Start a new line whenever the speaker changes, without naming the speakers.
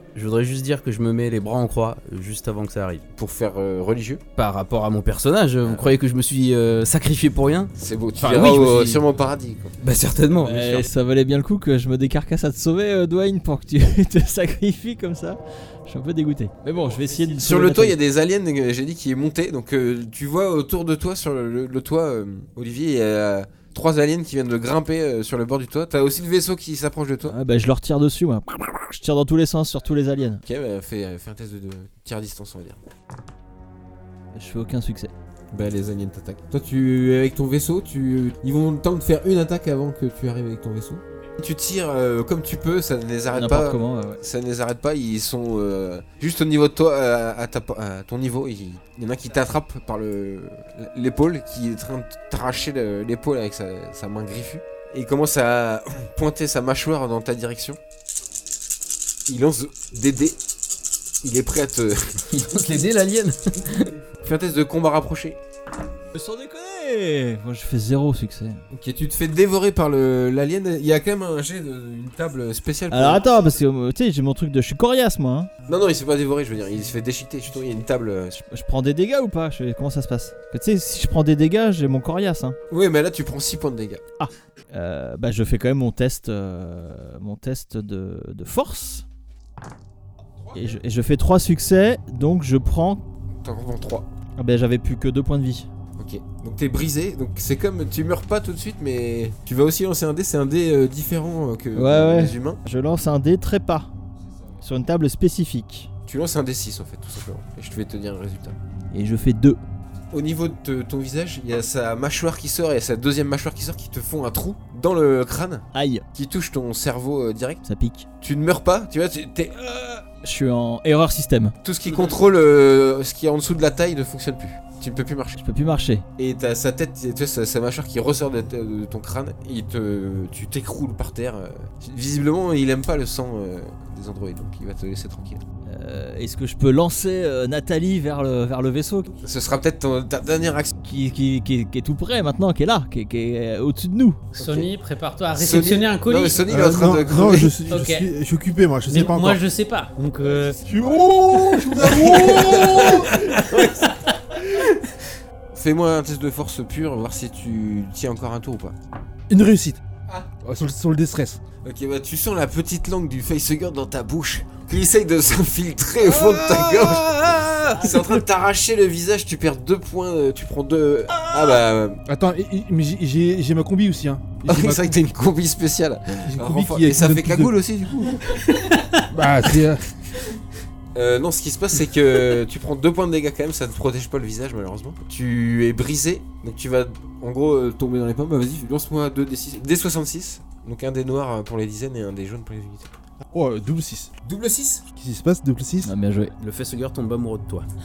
Je voudrais juste dire que je me mets les bras en croix euh, juste avant que ça arrive. Euh.
Pour faire euh, religieux.
Par rapport
Ah,
à mon personnage, vous croyez que je me suis euh, sacrifié pour rien
C'est beau. Tu
Enfin,
verras
oui, je me
au-
suis-
sûrement au paradis. quoi.
Bah certainement.
Oh,
bien
Eh,
sûr.
ça valait bien le coup que je me décarcasse à te sauver, euh, Dwayne, pour que tu te sacrifies comme ça. Je suis un peu dégoûté. Mais bon, je vais essayer de.
Sur le toit, il y a des aliens, euh, j'ai dit, qui est monté. Donc euh, tu vois autour de toi, sur le, le toit, euh, Olivier, il y a trois aliens qui viennent de grimper euh, sur le bord du toit. T'as aussi le vaisseau qui s'approche de toi.
Ah bah, je leur tire dessus, moi. Je tire dans tous les sens sur tous les aliens.
Ok, bah, fais, euh, fais un test de, de tir à distance, on va dire.
Je fais aucun succès.
Bah les aliens t'attaquent. Toi tu avec ton vaisseau, tu ils vont le temps de faire une attaque avant que tu arrives avec ton vaisseau. Tu tires euh, comme tu peux, ça ne les arrête
N'importe
Ah, pas.
comment, ouais, ouais.
Ça ne les arrête pas, ils sont euh, juste au niveau de toi, euh, à, à ta- à ton niveau. Il, il y en a un qui t'attrape par le l'épaule, qui est en train de t'arracher le- l'épaule avec sa, sa main griffue. Et il commence à pointer sa mâchoire dans ta direction. Il lance des dés. Il est prêt à te
Il lance les dés l'alien.
faire un test de combat rapproché.
Sans déconner Eh, Moi, je fais zéro succès.
Ok, tu te fais dévorer par le l'alien. Il y a quand même un jet, de- une table spéciale. pour-
Alors attends, parce que euh, tu sais, j'ai mon truc de. Je suis coriace, moi. hein.
Non, non, il s'est pas dévoré, je veux dire, il se fait déchiqueter. Justement, il y a une table. euh, sur-
Je prends des dégâts ou pas Je- Comment ça se passe Parce que Tu sais, si je prends des dégâts, j'ai mon coriace, hein.
Oui, mais là, tu prends 6 points de dégâts.
Euh, bah, je fais quand même mon test, euh, mon test de, de force. Et je, et je fais 3 succès, donc je prends.
T'en prends 3.
Ah bah, j'avais plus que 2 points de vie.
Ok. Donc, t'es brisé. Donc, c'est comme. Tu meurs pas tout de suite, mais tu vas aussi lancer un dé. C'est un dé euh, différent euh, que
Ouais,
que
ouais.
les humains.
Je lance un dé trépas sur une table spécifique.
Tu lances un dé 6 en fait, tout simplement. Et je vais te dire le résultat.
Et je fais 2.
Au niveau de te- ton visage, il y a sa mâchoire qui sort et sa deuxième mâchoire qui sort qui te font un trou dans le crâne
Aïe,
qui touche ton cerveau euh, direct.
ça pique.
Tu ne meurs pas, tu vois, tu- t'es euh,
Je suis en erreur système.
Tout ce qui contrôle euh, ce qui est en dessous de la taille ne fonctionne plus. Tu ne peux plus marcher.
Je peux plus marcher.
Et t'as sa tête, tu vois, sa, sa mâchoire qui ressort de, ta- de ton crâne et te, tu t'écroules par terre. euh. Visiblement, il aime pas le sang euh, des androïdes, donc il va te laisser tranquille.
Euh, Est-ce que je peux lancer euh, Nathalie vers le, vers le vaisseau
Ce sera peut-être ton- ta dernière action.
qui, qui, qui, qui est tout près maintenant, qui est là, qui, qui est euh, au-dessus de nous
Sony, prépare-toi à réceptionner un colis.
Non, mais Sony, il est
Euh,
en train
non,
de.
non, je suis, je
Ok.
suis- je suis occupé, moi, je sais
Mais
pas
moi
encore.
je sais pas. Donc euh,
Je suis- Oh, je vous avoue
Fais-moi un test de force pure, voir si tu tiens encore un tour ou pas.
Une réussite.
Ah.
Ouais, Sur, le, sur le déstress.
Ok, bah tu sens la petite langue du facehugger dans ta bouche qui essaye de s'infiltrer au fond de ta gorge. C'est en train de t'arracher le visage, tu perds deux points, euh, tu prends deux. Ah bah.
Attends, et- et- mais j'ai- j'ai j'ai ma combi aussi. Hein. J'ai
c'est
ma-
vrai que t'as une combi spéciale.
j'ai une
Un
combi
renfort-
qui est-
Et ça
qui
fait
donne plus de-
cagoule aussi du coup.
Bah, c'est. euh,
Euh, non, ce qui se passe c'est que tu prends deux points de dégâts quand même, ça ne protège pas le visage malheureusement. Tu es brisé, donc tu vas en gros euh, tomber dans les pommes. Bah, Vas-y, lance-moi deux D6. D66, donc un des noirs euh, pour les dizaines et un des jaunes pour les unités.
Oh, euh, double 6.
Double 6
Qu'est-ce qui se passe, double 6
Ah, bien joué.
Le facehugger tombe amoureux de toi.